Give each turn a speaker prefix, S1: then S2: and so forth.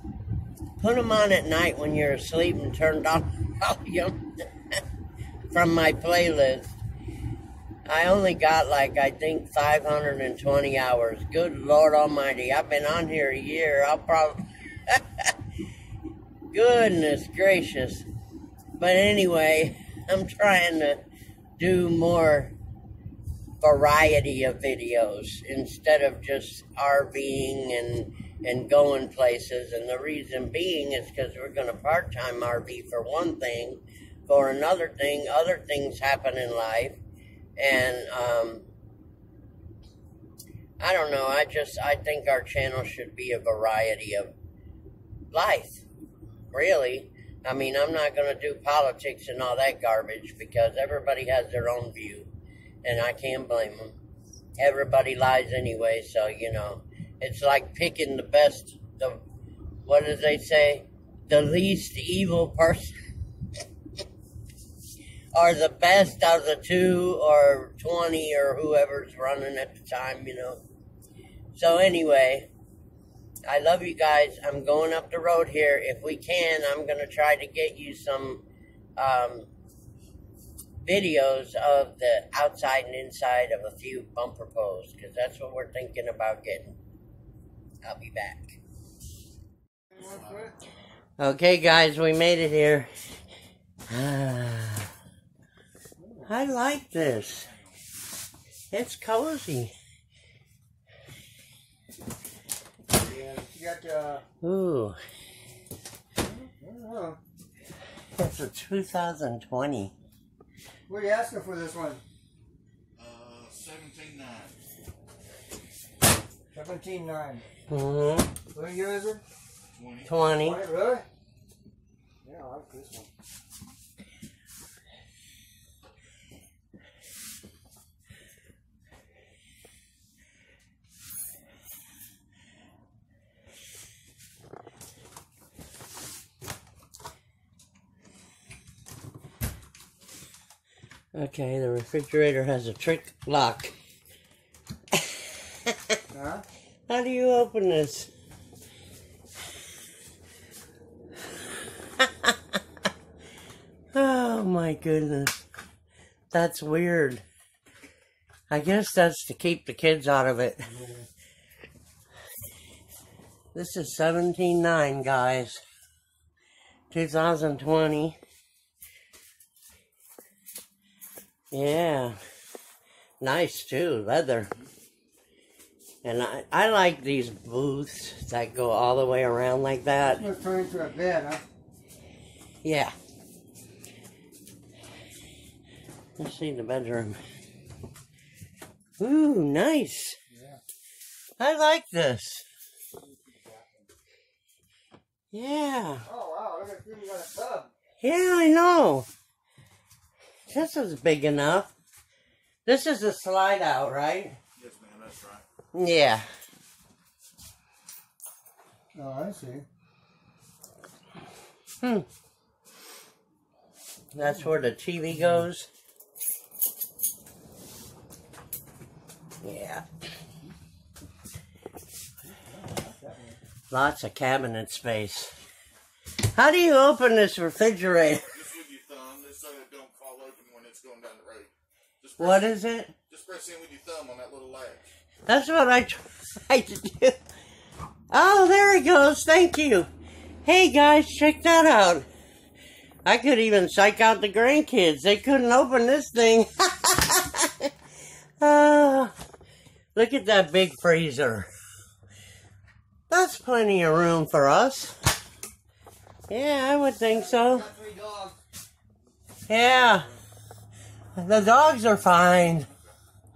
S1: put them on at night when you're asleep and turn down volume from my playlist. I only got like, I think 520 hours. Good Lord Almighty. I've been on here a year. I'll probably, goodness gracious. But anyway, I'm trying to do more variety of videos instead of just RVing and and going places. And the reason being is because we're going to part time RV for one thing. For another thing, other things happen in life, and um, I don't know. I just I think our channel should be a variety of life, really. I mean, I'm not going to do politics and all that garbage because everybody has their own view and I can't blame them. Everybody lies anyway, so you know, it's like picking the best. The what do they say? The least evil person, or the best out of the two, or twenty, or whoever's running at the time. You know. So anyway, I love you guys. I'm going up the road here. If we can, I'm gonna try to get you some. Um, videos of the outside and inside of a few bumper posts because that's what we're thinking about getting. I'll be back. Okay, guys, we made it here. I like this. It's cozy.
S2: Yeah, you got, uh,
S1: Ooh,
S2: oh,
S1: it's a 2020.
S2: What are you asking for this one?
S3: Uh, seventeen nine.
S2: Seventeen nine.
S1: Mm-hmm.
S2: What year is it?
S1: 20.
S2: Twenty, really? Yeah, I like this one.
S1: Okay, the refrigerator has a trick lock.
S2: Huh?
S1: How do you open this? oh my goodness. That's weird. I guess that's to keep the kids out of it. This is 17.9, guys. 2020. Yeah. Nice too, leather. And I, I like these booths that go all the way around like that.
S2: Let's turn into a bed, huh?
S1: Yeah. Let's see the bedroom. Ooh, nice.
S2: Yeah.
S1: I like this. Yeah.
S2: Oh wow, look at you got a tub.
S1: Yeah, I know. This is big enough. This is a slide out, right?
S3: Yes, ma'am, that's right.
S1: Yeah.
S2: Oh, I see.
S1: Hmm. That's where the TV goes. Yeah. Lots of cabinet space. How do you open this refrigerator?
S3: Just press,
S1: What is it?
S3: Just press in with your thumb on that little latch.
S1: That's what I tried to do. Oh, there it goes. Thank you. Hey guys, check that out. I could even psych out the grandkids. They couldn't open this thing. Ah, look at that big freezer. That's plenty of room for us. Yeah, I would think so.
S2: Got three dogs.
S1: Yeah. The dogs are fine.